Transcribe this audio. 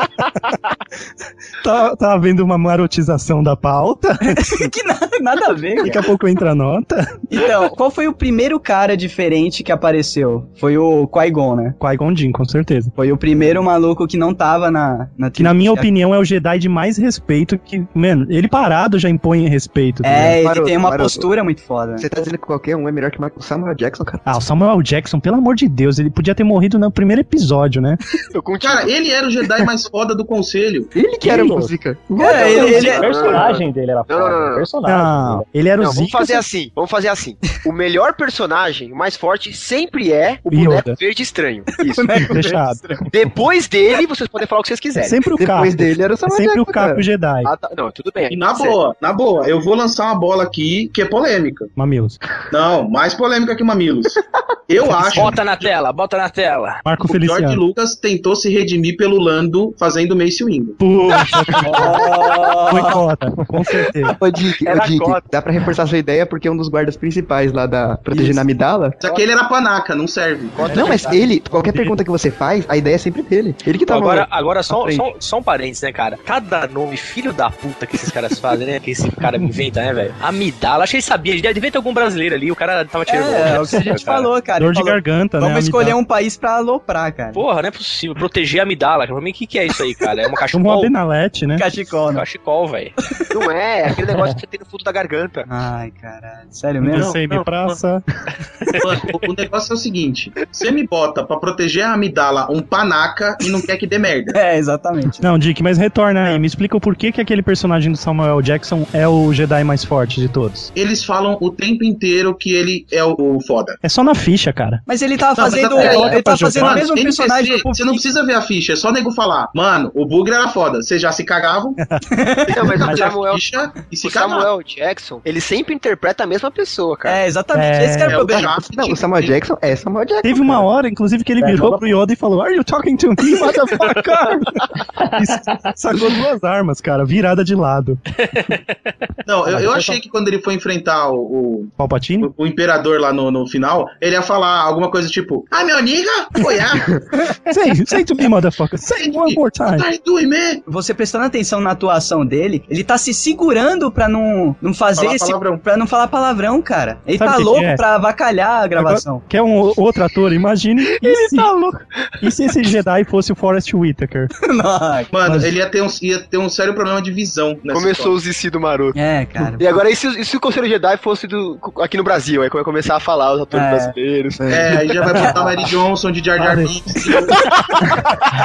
Tá, tá havendo uma marotização da pauta. que nada, nada a ver. cara. Daqui a pouco entra a nota. Então, qual foi o primeiro cara diferente que apareceu? Foi o Qui-Gon, né? Qui-Gon Jinn, com certeza. Foi o primeiro maluco que não tava na... na Que na minha opinião é o Jedi de mais respeito que, mano, ele parado já impõe respeito. tá ligado? É, ele Maroto, tem uma maroto. postura muito foda. né? Você tá dizendo que qualquer um é melhor que o Samuel Jackson, cara? Ah, o Samuel Jackson, pelo amor de Deus, ele podia ter morrido no primeiro episódio, né? Eu contigo. Cara, ele era o Jedi mais foda do conselho. Ele que era Sim. música. um Cara, ele, ele O é... personagem dele era não, não, foda. não. O personagem. Não, ele era o Não, Zika. vamos fazer assim, vamos fazer assim. O melhor personagem, o mais forte, sempre é o boneco Yoda. verde estranho. Isso. assim, Deixado. Depois dele, vocês podem falar o que vocês É quiserem. sempre o Depois Capo. dele era o É Samuel sempre o Jackson. Capo cara. Jedi. Ah, tá. Não, tudo bem. E na Sério. boa, na boa, eu vou lançar uma bola aqui que é polêmica. Mamilos. Não, mais polêmica que Mamilos. Eu acho Bota na tela, bota na tela. Marco que o George Feliciano. Lucas tentou se redimir pelo Lando fazendo Mace Windu. Puxa, foi cota, com certeza. Ô, Dick, ô, Era Dick, cota. dá pra reforçar sua ideia porque um dos guardas principais lá da protegendo a amidala. Só que ele era panaca, não serve. é Não, mas ele, qualquer pergunta que você faz, a ideia é sempre dele. Ele que tá Agora, agora só, só, só um parênteses, né, cara? Cada nome, filho da puta que esses caras fazem, né? Que esse cara inventa, né, velho? Amidala, acho que ele sabia, ele deve ter algum brasileiro ali, o cara tava tirando. É, é o que a gente falou, cara. Dor Ele de falou, garganta, né, Vamos escolher amidala. um país pra aloprar, cara. Porra, não é possível. Proteger a amidala. Pra mim, o que, que é isso aí, cara? É uma Um cachecol? benalete, né? Cachecol, né? Cachecol, velho. Não é, é aquele negócio que você tem no fundo da garganta. Ai, caralho. Sério mesmo? praça. O, o negócio é o seguinte: você me bota pra proteger a amidala um panaca e não quer que dê merda. É, exatamente. Não, Dick, mas retorna aí. Me explica o porquê que aquele personagem do Samuel Jackson é o Jedi mais forte de todos. Eles falam o tempo inteiro que ele é o, o foda. É só na ficha, cara. Mas ele tá Não, é, mas fazendo. até aí, Ele tá fazendo o Mano, mesmo NPC, personagem. Você não precisa ver a ficha, é só nego falar. Mano, o Bugre era foda. Vocês já se cagavam? Não, mas o Mas é a Samuel, ficha e se o Samuel Jackson, ele sempre interpreta a mesma pessoa, cara. É, exatamente. Esse que era o problema. Shaft. Não, o Samuel Jackson é Samuel Jackson. Teve uma hora, inclusive, que ele virou pro Yoda e falou: Are you talking to me, motherfucker? e sacou duas armas, cara, virada de lado. Não, eu, eu então- achei que quando ele foi enfrentar o, Palpatine? o, o imperador lá no, no final, ele ia falar alguma coisa tipo: Ah, meu nigga, foi ah, Say, say to me, motherfucker. Say one more time. Você prestando atenção na atuação dele, ele tá se segurando pra não, não fazer Falar esse. palavrão. Pra não falar palavrão, cara. Ele Sabe tá o que que louco é? pra avacalhar a gravação. Agora, quer um o- outro ator? Imagine. E se, E se esse Jedi fosse o Forrest Whitaker? Mano, Mas- ele ia ter, um, ia ter um sério problema de visão. Nessa Começou história. os IC do maroto. É, cara. E agora, e se, e se o Conselho Jedi fosse do, aqui no Brasil? Aí vai começar a falar os atores É. brasileiros. É, aí já vai botar Larry Johnson de Jar Jar Binks.